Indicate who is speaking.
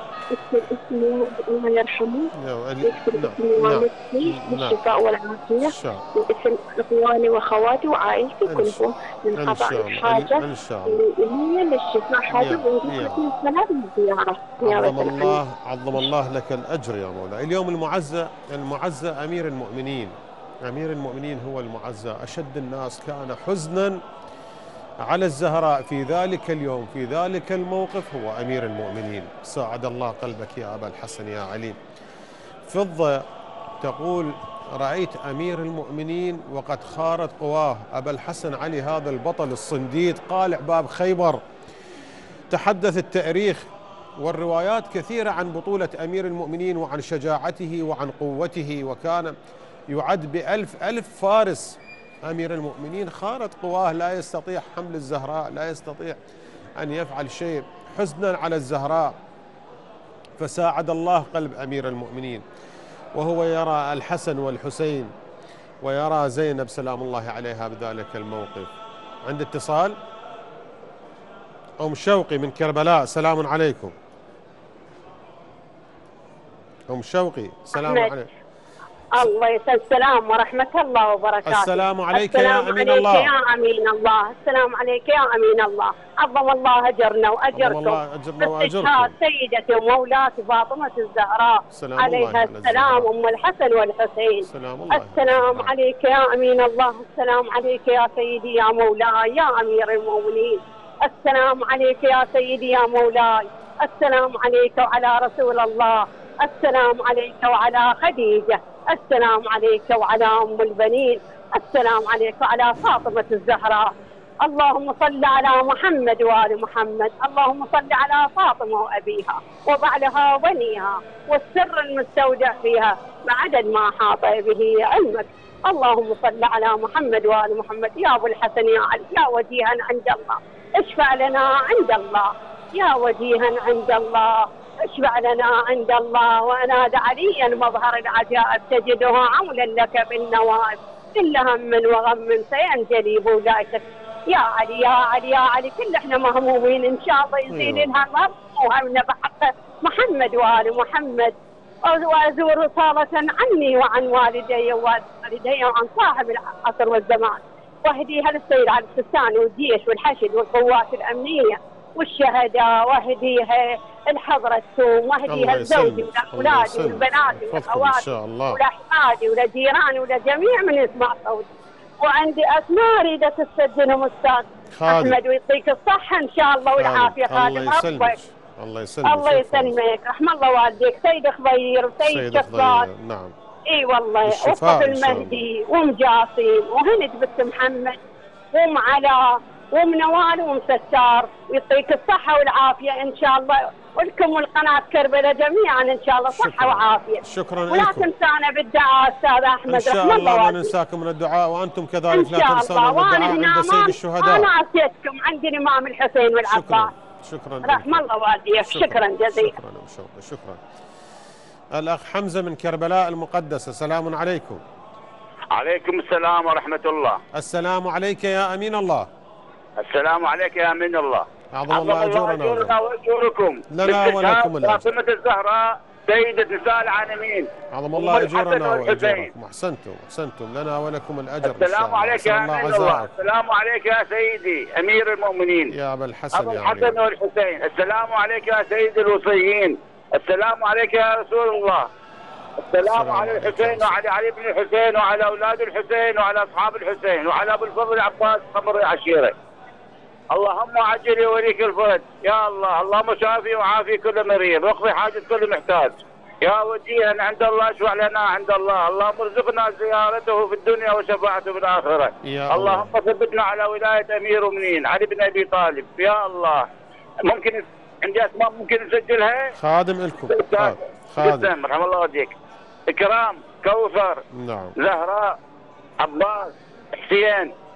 Speaker 1: اكتب اسمه الله يرحمه
Speaker 2: نعم
Speaker 1: اسمي والدتي. بالشفاء
Speaker 2: شاء
Speaker 1: واسم اخواني واخواتي وعائلتي كلهم من قضاء
Speaker 2: الله
Speaker 1: هي للشفاء. السلام والزيارة يا
Speaker 2: عظم الله عظم الله لك الاجر يا مولاي اليوم المعزى المعزى امير المؤمنين أمير المؤمنين هو المعزى أشد الناس كان حزنا على الزهراء في ذلك اليوم في ذلك الموقف هو أمير المؤمنين. ساعد الله قلبك يا أبا الحسن يا علي. فضة تقول رأيت أمير المؤمنين وقد خارت قواه. أبا الحسن علي هذا البطل الصنديد قالع باب خيبر. تحدث التأريخ والروايات كثيرة عن بطولة أمير المؤمنين وعن شجاعته وعن قوته وكان يعد بألف ألف فارس أمير المؤمنين خارت قواه لا يستطيع حمل الزهراء لا يستطيع أن يفعل شيء. حزنا على الزهراء فساعد الله قلب أمير المؤمنين. وهو يرى الحسن والحسين ويرى زينب سلام الله عليها بذلك الموقف. عند اتصال؟ أم شوقي من كربلاء سلام عليكم. أم شوقي سلام. عليكم
Speaker 3: الله يسلم السلام ورحمة الله وبركاته.
Speaker 2: السلام عليك يا
Speaker 3: السلام
Speaker 2: أمين
Speaker 3: عليك
Speaker 2: الله.
Speaker 3: يا أمين الله. السلام عليك يا أمين الله. عظم الله أجرنا وأجركم.
Speaker 2: الله أجرنا وأجركم.
Speaker 3: سيدتي ومولاتي فاطمة الزهراء.
Speaker 2: سلام الله
Speaker 3: عليها
Speaker 2: على
Speaker 3: السلام. أم الحسن والحسين.
Speaker 2: سلام الله
Speaker 3: السلام عليك يا أمين الله. السلام عليك يا سيدي يا مولاي يا أمير المؤمنين. السلام عليك يا سيدي يا مولاي. السلام عليك وعلى رسول الله. السلام عليك وعلى خديجة. السلام عليك وعلى أم البنين. السلام عليك وعلى فاطمة الزهراء. اللهم صل على محمد وآل محمد. اللهم صل على فاطمة وأبيها وبعلها وبنيها والسر المستودع فيها بعدد ما حاط به علمك. اللهم صل على محمد وآل محمد. يا أبو الحسن يا علي يا وجيها عند الله. اشفع لنا عند الله. يا وجيها عند الله. اشفع لنا عند الله ونادى عليا مظهر العجائب تجده عونا لك بالنوائب. كل هم وغم سينجلي بولايتك يا علي يا علي يا علي كل إحنا مهمومين. إن شاء الله يزيل
Speaker 2: أيوة.
Speaker 3: الهم وهمنا بحق محمد وآل محمد. وأزور رسالة عني وعن والدي ووالدي وعن صاحب العصر والزمان. واهديها للسيد عبد السستان والجيش والحشد والقوات الأمنية. والشهداء واهديها الحضرة واهديها لزوجي
Speaker 2: يسلمك.
Speaker 3: ولبناتي
Speaker 2: إن الله.
Speaker 3: ولاحفادي ولجيراني ولجميع من يسمع صوتي. وعندي اسماء اريد تسجلهم أستاذ
Speaker 2: خادم.
Speaker 3: أحمد ويعطيك الصحة إن شاء الله والعافية. خادم
Speaker 2: الله يسلمك الله يسلمك
Speaker 3: الله يسلمك. رحم الله والديك. سيد خضير وسيد
Speaker 2: خضير نعم.
Speaker 3: إي والله وقف
Speaker 2: إن
Speaker 3: المهدي وأم جاسم وهند بنت محمد وأم علاء. وام نوال وام ستار. ويعطيك الصحة والعافية إن شاء الله. ولكم والقناة كربلاء جميعا إن شاء الله صحة
Speaker 2: شكراً.
Speaker 3: وعافية.
Speaker 2: شكرا
Speaker 3: ولا
Speaker 2: لكم.
Speaker 3: تنسانا بالدعاء أستاذ أحمد.
Speaker 2: إن شاء
Speaker 3: رحم
Speaker 2: الله ما. ننساكم من الدعاء وأنتم
Speaker 3: إن
Speaker 2: كذلك لا تنسونا
Speaker 3: الله.
Speaker 2: من
Speaker 3: وأنا
Speaker 2: الدعاء عند سيد الشهداء.
Speaker 3: أنا أسيتكم عند الإمام الحسين والعباس.
Speaker 2: شكرا. شكرا
Speaker 3: رحم. الله والديك. شكرا. جزيلا.
Speaker 2: شكرا شوقي شكرا. الأخ حمزة من كربلاء المقدسة. سلام عليكم.
Speaker 4: عليكم السلام ورحمة الله.
Speaker 2: السلام عليك يا أمين الله.
Speaker 4: السلام عليك يا أمين الله.
Speaker 2: عظم الله
Speaker 4: أجورنا.
Speaker 2: وأجوركم. لنا ولكم الأجر.
Speaker 4: فاطمة الزهراء سيدة نساء العالمين.
Speaker 2: عظم الله
Speaker 4: أجورنا.
Speaker 2: وأجوركم. أحسنتم أحسنتم. لنا ولكم الأجر
Speaker 4: السلام. عليك يا
Speaker 2: الله
Speaker 4: أمين الله. السلام عليك يا سيدي أمير المؤمنين.
Speaker 2: يا أبا الحسن
Speaker 4: أبو
Speaker 2: يا
Speaker 4: الحسن والحسين. السلام عليك يا سيد الوصيين. السلام عليك يا رسول الله. السلام على الحسين وعلى علي بن الحسين وعلى أولاد الحسين وعلى أصحاب الحسين وعلى أبو الفضل عباس قمر عشيره اللهم عجل وليك الفرج يا الله اللهم شافي وعافي كل مريض. واقضي حاجة كل محتاج. يا وجيها عند الله اشفع لنا عند الله. اللهم ارزقنا زيارته في الدنيا وشفاعته في الآخرة.
Speaker 2: يا الله.
Speaker 4: اللهم ثبتنا على ولاية أمير المؤمنين. علي بن أبي طالب. يا الله. ممكن عندي أسماء ممكن نسجلها؟
Speaker 2: خادم لكم خادم. خادم.
Speaker 4: رحم الله والديك إكرام كوثر
Speaker 2: نعم.
Speaker 4: زهراء عباس حسين